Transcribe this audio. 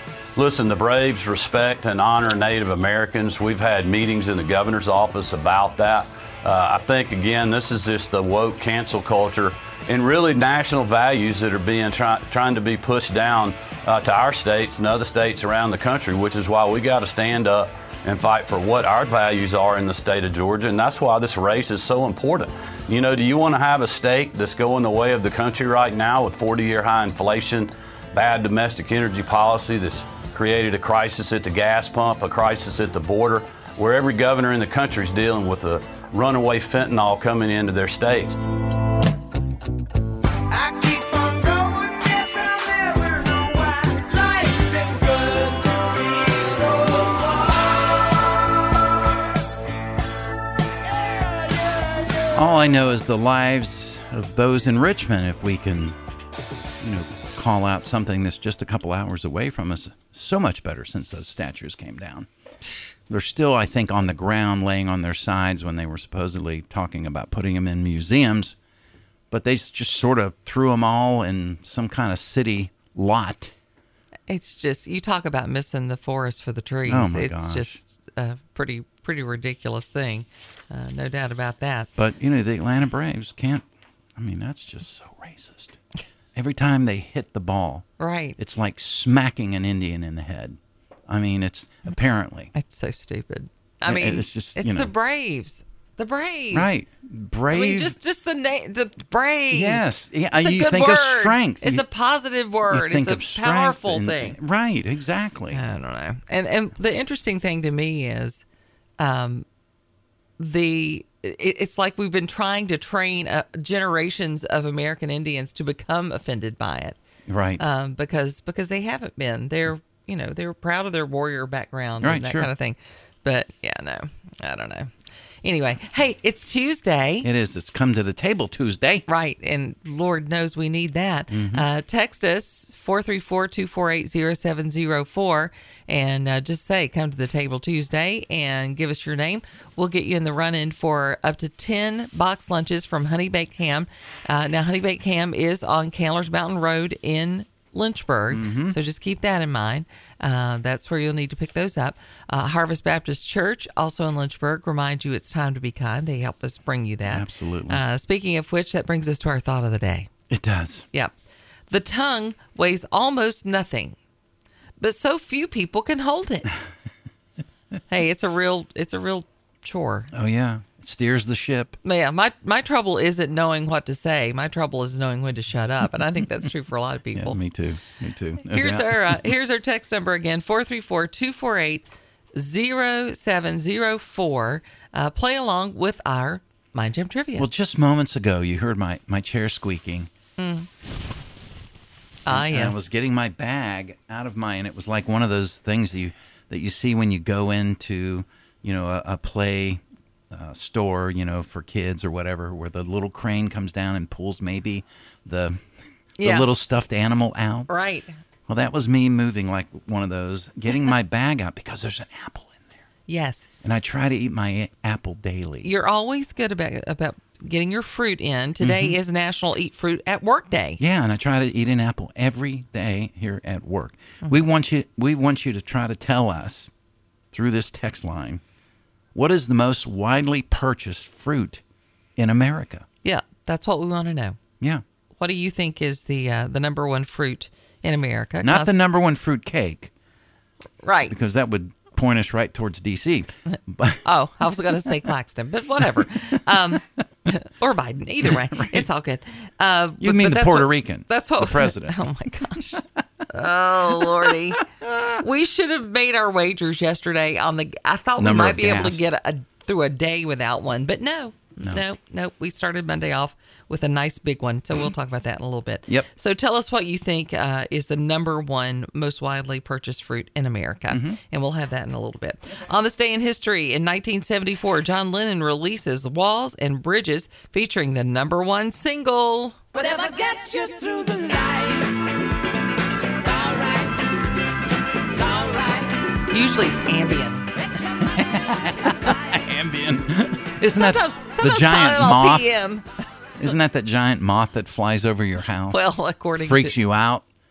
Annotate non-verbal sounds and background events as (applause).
Listen, the Braves respect and honor Native Americans. We've had meetings in the governor's office about that. Uh, I think, again, this is just the woke cancel culture and really national values that are being try- trying to be pushed down uh, to our states and other states around the country, which is why we got to stand up and fight for what our values are in the state of Georgia. And that's why this race is so important. You know, do you want to have a state that's going the way of the country right now with 40 year high inflation, bad domestic energy policy that's created a crisis at the gas pump, a crisis at the border, where every governor in the country is dealing with the runaway fentanyl coming into their states? All I know is the lives of those in Richmond. If we can, you know, call out something that's just a couple hours away from us, so much better since those statues came down. They're still, I think, on the ground, laying on their sides when they were supposedly talking about putting them in museums, but they just sort of threw them all in some kind of city lot. It's just you talk about missing the forest for the trees. Oh my it's gosh. just a pretty pretty ridiculous thing, uh, no doubt about that. But you know, the Atlanta Braves can't. I mean, that's just so (laughs) racist. Every time they hit the ball, Right? It's, it's like smacking an Indian in the head. I mean, it's apparently so stupid. I It- mean, it's just, it's you know. the Braves, the Braves, right. I Brave. mean, just just the name, the Braves. Yes. Yeah, It's a you good think of word. strength. It's You- a positive you word. think it's a of strength powerful and- thing. Right. Exactly. I don't know. And and the interesting thing to me is, um, the it, it's like we've been trying to train uh, generations of American Indians to become offended by it, Right. um, because because they haven't been. They're you know they're proud of their warrior background Right, and that sure. kind of thing. But yeah, no, I don't know. Anyway, hey, it's Tuesday. it is. It's come to the table Tuesday. Right. And Lord knows we need that. Uh, text us 434 248 0704 and uh, just say, come to the table Tuesday and give us your name. We'll get you in the run in for up to 10 box lunches from Honey Baked Ham. Uh, now, Honey Baked Ham is on Candler's Mountain Road in Lynchburg. So just keep that in mind. Uh, that's where you'll need to pick those up. Uh, Harvest Baptist Church, also in Lynchburg, remind you it's time to be kind. They help us bring you that. Absolutely. Uh, speaking of which, that brings us to our thought of the day. It does. Yep. The tongue weighs almost nothing, but so few people can (laughs) hold it. hey, it's a real it's a real chore. Oh yeah. It steers the ship. Yeah, my my trouble isn't knowing what to say. My trouble is knowing when to shut up, and I think that's true for a lot of (laughs) Yeah, people. me too. Me too. No here's doubt. our (laughs) uh, here's our text number again 434-248-0704. Uh, play along with our Mind Jam trivia. Well, just moments ago, you heard my my chair squeaking. ah, and I yes. was getting my bag out of my, and it was like one of those things that you that you see when you go into, you know, a, a play uh, store, you know, for kids or whatever, where the little crane comes down and pulls maybe the Yeah. the little stuffed animal out. right. Well, that was me moving like one of those, getting (laughs) my bag out because there's an apple in there, Yes. and I try to eat my a- apple daily. You're always good about about getting your fruit in. Today Mm-hmm. is National Eat Fruit at Work Day. Yeah, and I try to eat an apple every day here at work. We Mm-hmm. want you we want you to try to tell us through this text line what is the most widely purchased fruit in America? Yeah, that's what we want to know. Yeah. What do you think is the uh, the number one fruit in America? Not the Cons- number one fruit cake right. because that would point us right towards (laughs) DC. But Oh, I was going to say Claxton, but whatever. Um, (laughs) or Biden, either (laughs) way, it's all good. Uh, You mean the that's Puerto what- Rican, That's (laughs) what the president. Oh my gosh. Oh lordy, we should have made our wagers yesterday on the. I thought Number we might of be able to gaffes. get a, through a day without one, but no, no, no, We started Monday off with a nice big one, so we'll talk about that in a little bit. Yep. So tell us what you think uh, is the number one most widely purchased fruit in America, Mm-hmm. and we'll have that in a little bit. On this day in history, in 1974, John Lennon releases "Walls and Bridges," featuring the number one single. Whatever gets you through the night. It's alright. It's alright. Usually, it's ambient. Ambient. (laughs) Isn't Sometimes, that sometimes the giant Tylenol moth? PM. Isn't that that giant moth that flies over your house? Well, according freaks to, you out.